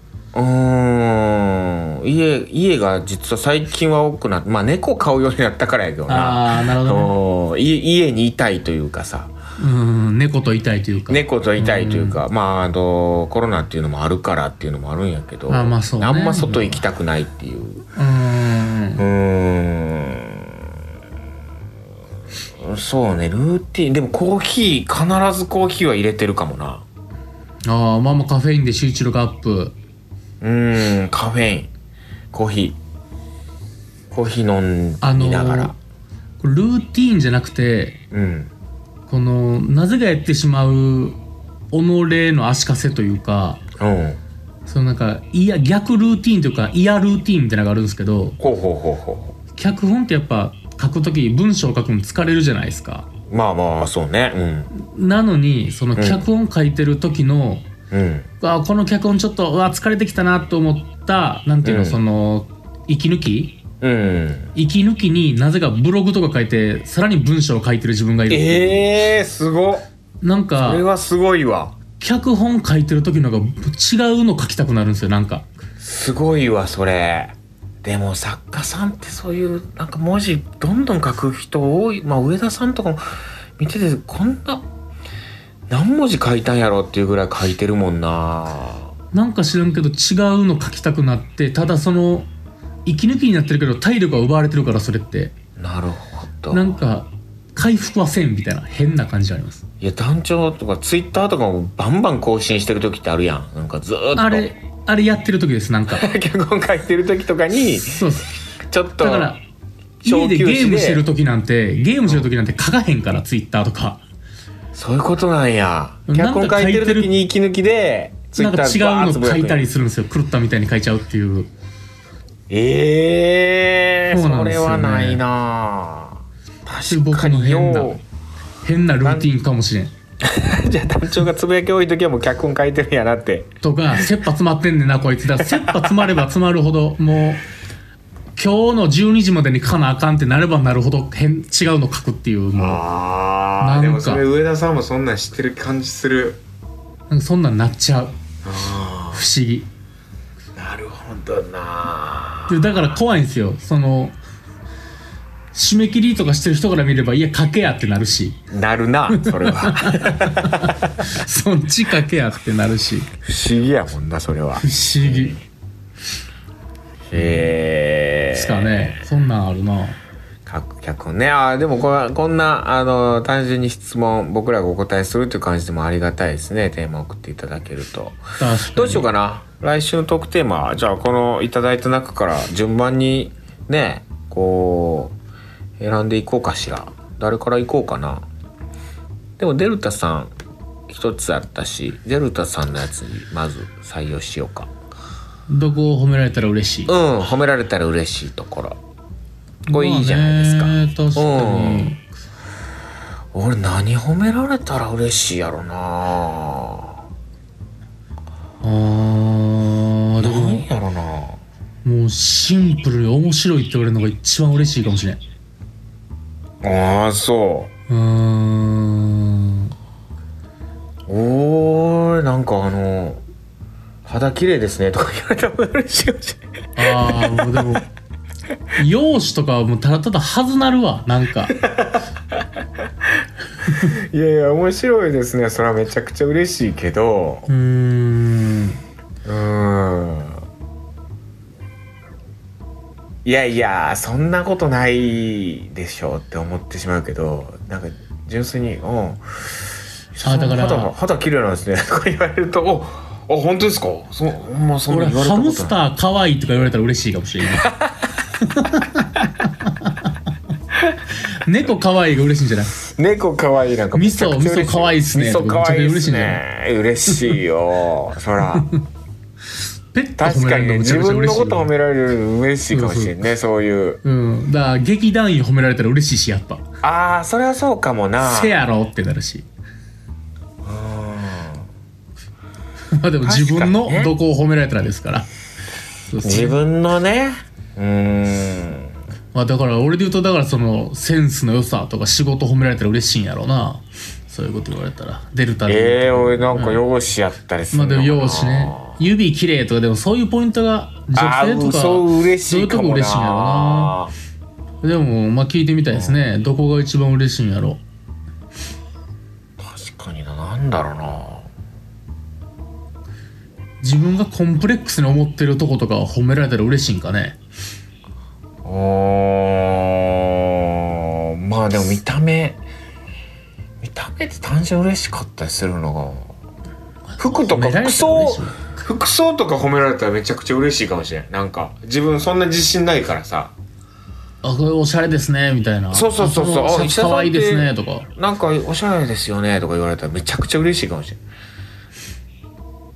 うーん家家が実は最近は多くなってまあ猫飼うようになったからやけどなああなるほど、ね、うんい家にいたいというかさうん猫といたいというか、猫といたいというか、まああのコロナっていうのもあるからっていうのもあるんやけどあまあそうねんま外行きたくないっていううーんうーんそうねルーティンでもコーヒー必ずコーヒーは入れてるかもなああまあまあカフェインで集中力アップうーんカフェインコーヒーコーヒー飲んあのみながら、これルーティーンじゃなくてうんこのなぜかやってしまう己の足かせというかうんそのなんかいや逆ルーティーンというかイヤルーティーンみたいなのがあるんですけどほうほうほうほ脚本ってやっぱ書く時文章を書くの疲れるじゃないですかうまあまあそうねうんなのにその脚本書いてる時の、うんあこの脚本ちょっとうわ疲れてきたなと思ったなんていうの、うんその息抜きうん息抜きになぜかブログとか書いてさらに文章を書いてる自分がいる、えー、すごっなんこれかはすごいわ脚本書いてる時のが違うの書きたくなるんですよなんかすごいわそれでも作家さんってそういうなんか文字どんどん書く人多いまあ上田さんとかも見ててこんな何文字書いたんやろっていうぐらい書いてるもんななんか知らんけど違うの書きたくなってただその息抜きになってるけど体力が奪われてるからそれってなるほどなんか回復はせんみたいな変な感じがありますいや団長とかツイッターとかもバンバン更新してる時ってあるやんなんかずーっとあれあれやってる時ですなんか脚本書いてる時とかにそうですちょっとだから小休家で止でゲームしてる時なんてゲームしてる時なんて書かへんからツイッターとかそういうことなんやなんか脚本書いてる時に息抜きでツイなッんタかー違うの書いたりするんですよ狂ったみたいに書いちゃうっていうええー、そうなそんですれよねはないなあ確僕かのに変なよ変なルーティンかもしれんう じゃあ団長がつぶやき多い時はもう脚本書いてるやなってとか切羽詰まってんねんなこいつだ切羽詰まれば詰まるほどもう今日の12時までに書かなあかんってなればなるほど変違うの書くっていうもあなんかあでもそれ上田さんもそんなん知ってる感じするうなんかそんなんなっちゃうあ不思議あなるほどなでだから怖いんですよその締め切りとかしてる人から見ればいや書けやってなるし なるなそれは そっち書けやってなるし不思議やもんなそれは不思議へえですかね、そんなんあるな各脚本ねああでもこれこんなあの単純に質問僕らがお答えするという感じでもありがたいですねテーマ送っていただけると確かにどうしようかな来週のトークテーマじゃあこのいただいた中から順番にねこう選んでいこうかしら誰からいこうかなでもデルタさん一つあったしデルタさんのやつにまず採用しようかどこを褒められたら嬉しいうん褒められたら嬉しいところこれいいじゃないですか、まあね確かに、うん俺何褒められたら嬉しいやろなあーでも何やろなもうシンプルに面白いって言われるのが一番嬉しいかもしれんうああそーんうおーなんかあの「肌綺麗ですね」とか言われたら嬉しいかもしれないああもう でも容姿とかはもうただただはずなるわなんかいやいや面白いですねそれはめちゃくちゃ嬉しいけどうーんうーんいやいやそんなことないでしょうって思ってしまうけどなんか純粋に「うんあだから肌が肌綺麗なんですね」 とか言われると「おあ本当ですかそ,、まあ、そんな俺言われハたこムとスないター可愛いとか言われたら嬉しいかも しれない猫可愛いが嬉しいんじゃない猫可愛いなんかめちゃくちゃ嬉し味噌味噌可愛いっすね味噌可愛いめちゃくちゃで嬉すしいんじゃね嬉しいよ そらペット褒確めかられにるのねめち自ゃくち分ゃの嬉しいこと褒められるより嬉しいかもしれんねそういううんだから劇団員褒められたら嬉しいしやっぱああそれはそうかもなせやろってなるしうん まあでも自分のどこを褒められたらですから。そうですね自分のねうーんまあだから俺で言うとだからそのセンスの良さとか仕事褒められたら嬉しいんやろうな。そういうこと言われたら。デルタで。えー、俺なんか容姿やったりすまあるのでかもな、容姿ね。指綺麗とかでもそういうポイントがあ女性とーか。そう嬉しいかもそういうなとこ嬉しいんやろうな。でもまあ聞いてみたいですね。どこが一番嬉しいんやろ確かにななんだろうな自分がコンプレックスに思ってるとことかを褒められたら嬉しいんかね。おーまあでも見た目見た目って単純に嬉しかったりするのが服と褒めかられ服たら装嬉しい服装とか褒められたらめちゃくちゃ嬉しいかもしれないなんか自分そんな自信ないからさあ、これおしゃれですね、みたいな。そうそうそうそうあこのシャツ可愛いですあね、石とか。なんかおしゃれですよねとか言われたらめちゃくちゃ嬉しいかもしれな